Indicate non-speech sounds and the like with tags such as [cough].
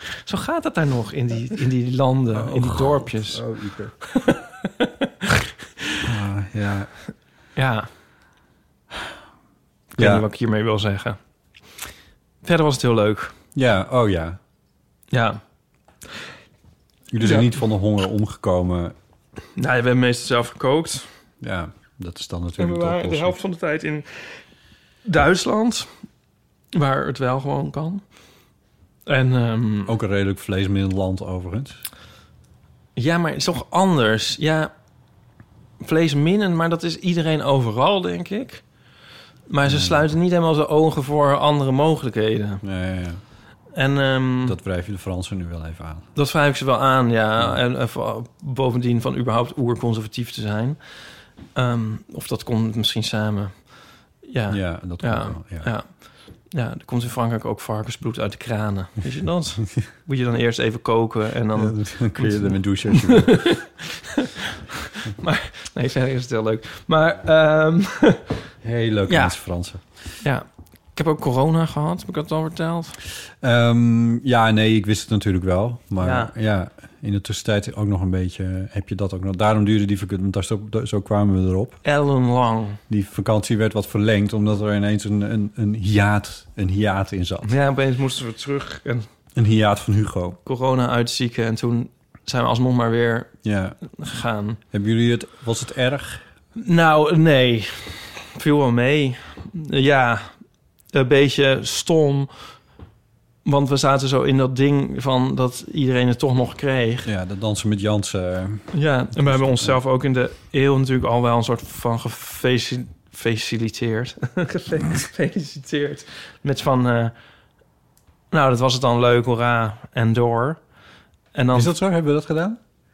Zo gaat dat daar nog in die, in die landen, in die dorpjes. Oh, [laughs] Ipe. Ah, ja. Ja. Ik weet Ja. niet wat ik hiermee wil zeggen. Verder was het heel leuk. ja, oh ja. Ja. Jullie zijn Ja. niet van de honger omgekomen. Nou, we hebben meestal zelf gekookt. Ja, dat is dan En we natuurlijk waren de oplossing. helft van de tijd in Duitsland. Waar het wel gewoon kan. En ehm, Ook een redelijk vleesmiddelland overigens. Ja, maar het is toch anders. Ja, vleesminnend, maar dat is iedereen overal, denk ik. Maar ze sluiten niet helemaal zijn ogen voor andere mogelijkheden. Ja, ja, ja. En ehm, Dat wrijf je de Fransen nu wel even aan. Dat wrijf ik ze wel aan, ja. En, eh, voor- bovendien van überhaupt oerconservatief te zijn. Ehm, of dat komt misschien samen. Ja, Ja, ja, dat komt ja, wel. Ja. ja. er komt in Frankrijk ook varkensbloed uit de kranen. Weet je dat? Moet je dan eerst even koken en dan... Dan kun je ermee douchen als je wil. Nee, [laughs] verder is het heel leuk. Maar ehm, [laughs] Heel leuk Ja. mensen, Fransen. ja, ik heb ook corona gehad. Heb ik dat al verteld? Ehm, ja, nee, ik wist het natuurlijk wel. Maar Ja. ja. in de tussentijd ook nog een beetje... heb je dat ook nog... Daarom duurde die vakantie... want daar zo, daar- zo kwamen we erop. Ellenlang. Die vakantie werd wat verlengd... omdat er ineens een, een, een, hiaat, een hiaat in zat. Ja, opeens moesten we terug en Een hiaat van Hugo. corona uitzieken. En toen zijn we alsnog maar weer Ja. gegaan. Hebben jullie het... Was het erg? Nou, nee. Viel wel mee. Ja, een beetje stom. Want we zaten zo in dat ding van dat iedereen het toch nog kreeg. Ja, dat dansen met Jansen. Ja, en we hebben onszelf ook in de eeuw natuurlijk al wel een soort van gefaci- gefaciliteerd. [laughs] Gefe- Gefeliciteerd. Met van, eh, nou, dat was het dan leuk, hoera, en door. En dan, Is dat zo? Hebben we dat gedaan?